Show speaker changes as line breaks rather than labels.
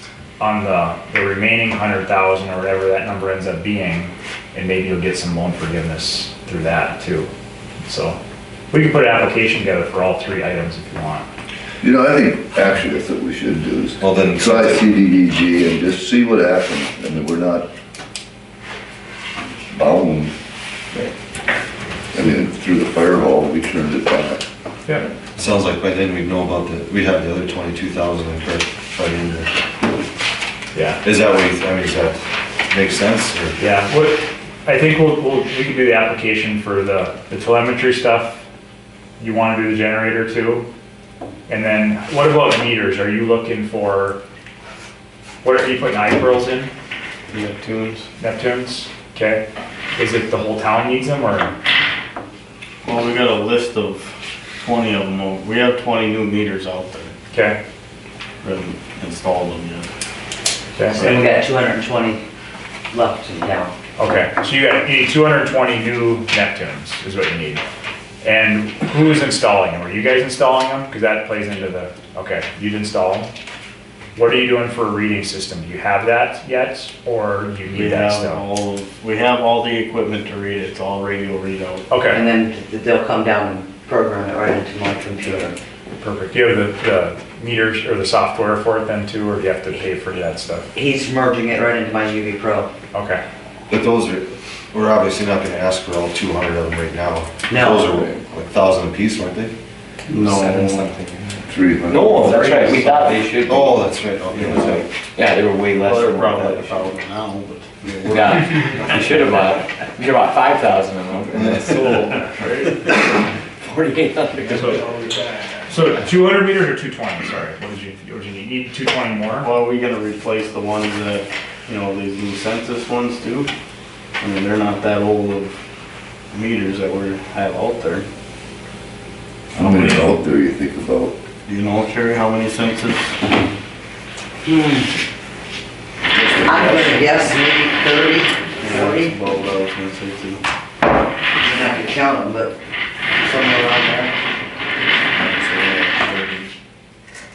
on the, the remaining hundred thousand or whatever that number ends up being. And maybe you'll get some loan forgiveness through that too. So we can put an application together for all three items if you want.
You know, I think actually that's what we should do is
Well, then-
try CDBG and just see what happens and then we're not bound. I mean, through the firewall, we turned it back.
Yeah.
Sounds like by then we'd know about the, we'd have the other twenty-two thousand in credit by the end of-
Yeah.
Is that what, you- I mean, does that make sense or?
Yeah, what, I think we'll, we'll, we can do the application for the, the telemetry stuff. You wanna do the generator too? And then what about meters? Are you looking for, what are you putting eye pearls in?
Neptune's.
Neptunes? Okay. Is it the whole town needs them or?
Well, we got a list of twenty of them. We have twenty new meters out there.
Okay.
We haven't installed them yet.
So we
Okay,
got two hundred and twenty left in town.
Okay, so you got, you need two hundred and twenty new Neptunes is what you need. And who is installing them? Are you guys installing them? Cause that plays into the, okay, you'd install them. What are you doing for a reading system? Do you have that yet or do you
We
need that
have
still?
all, we have all the equipment to read it. It's all radio readout.
Okay,
And then th- they'll come down and program it right into my computer.
perfect. Do you have the, the meters or the software for it then too, or do you have to pay for that stuff?
He's merging it right into my UV Pro.
Okay,
But those are, we're obviously not gonna ask for all two hundred of them right now.
No.
Those are like thousand apiece, weren't they?
Seven something.
Three hundred.
that's right, we thought they should. be.
Oh, that's right, okay, that's right.
Yeah, they were way less
Well,
than
they're probably,
what
they're
we thought.
probably now, but.
Yeah, we should have bought, we should have bought five thousand of them, and then sold forty-eight hundred.
so two hundred meters or two twenty, sorry, what did you, what did you need? You Need two twenty more?
Well, we gotta replace the ones that, you know, these new census ones do. I mean, they're not that old of meters that we have out there.
How many out there you think about?
Do you know, Sherry, how many census?
I'm gonna guess maybe thirty, forty,
About what I was gonna say too.
I'm not gonna count them, but somewhere around there.